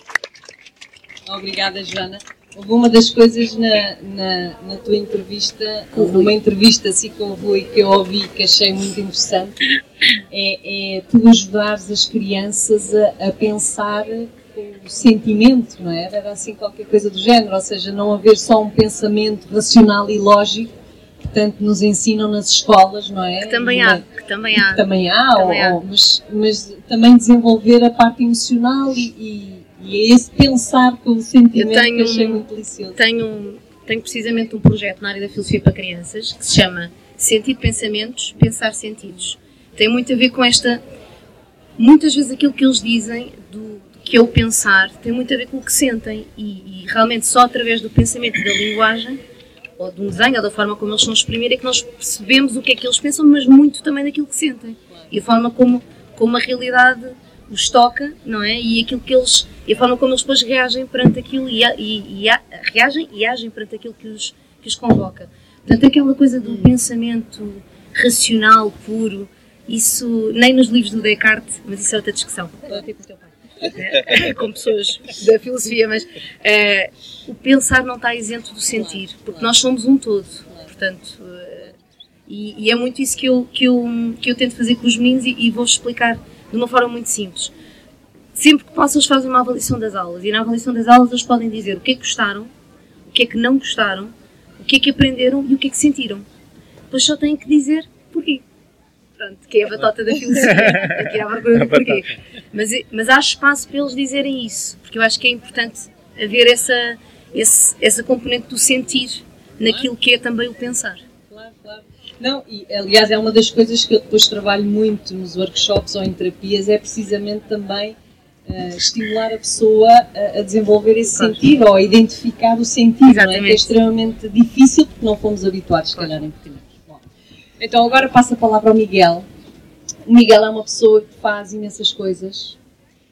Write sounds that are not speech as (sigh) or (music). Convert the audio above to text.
Obrigada, Joana. Houve uma das coisas na, na, na tua entrevista, numa entrevista assim com o Rui que eu ouvi que achei muito interessante, é, é tu ajudares as crianças a, a pensar o sentimento, não é? Era assim qualquer coisa do género, ou seja, não haver só um pensamento racional e lógico, portanto, nos ensinam nas escolas, não é? Que também há, que também há. Que também há, também ou, há. Mas, mas também desenvolver a parte emocional e, e, e é esse pensar com o sentimento tenho, que achei muito delicioso. Tenho, tenho precisamente um projeto na área da filosofia para crianças que se chama Sentir Pensamentos, Pensar Sentidos. Tem muito a ver com esta. Muitas vezes aquilo que eles dizem do que é o pensar tem muito a ver com o que sentem e, e realmente só através do pensamento e da linguagem ou de um desenho, ou da forma como eles estão a exprimir, é que nós percebemos o que é que eles pensam, mas muito também daquilo que sentem. E a forma como, como a realidade os toca, não é? E aquilo que eles, e a forma como eles depois reagem perante aquilo e, e, e reagem e agem perante aquilo que os, que os convoca. Portanto, aquela coisa do pensamento racional, puro, isso nem nos livros do Descartes, mas isso é outra discussão. (laughs) com pessoas da filosofia, mas uh, o pensar não está isento do sentir, porque nós somos um todo, portanto, uh, e, e, é muito isso que eu, que eu, que eu tento fazer com os meninos e, e vou explicar de uma forma muito simples. Sempre que posso, eles fazem uma avaliação das aulas, e na avaliação das aulas eles podem dizer o que é que gostaram, o que é que não gostaram, o que é que aprenderam e o que é que sentiram. Depois só têm que dizer porquê. Pronto, que é a batota da filosofia, (laughs) aqui à procura do porquê. Mas, mas há espaço para eles dizerem isso, porque eu acho que é importante haver essa, esse, essa componente do sentir naquilo que é também o pensar. Claro, claro. Não, e aliás é uma das coisas que eu depois trabalho muito nos workshops ou em terapias, é precisamente também uh, estimular a pessoa a, a desenvolver esse claro. sentido ou a identificar o sentido, é? que é extremamente difícil porque não fomos habituados, se calhar, em pequenos. Então agora passo a palavra ao Miguel, o Miguel é uma pessoa que faz imensas coisas.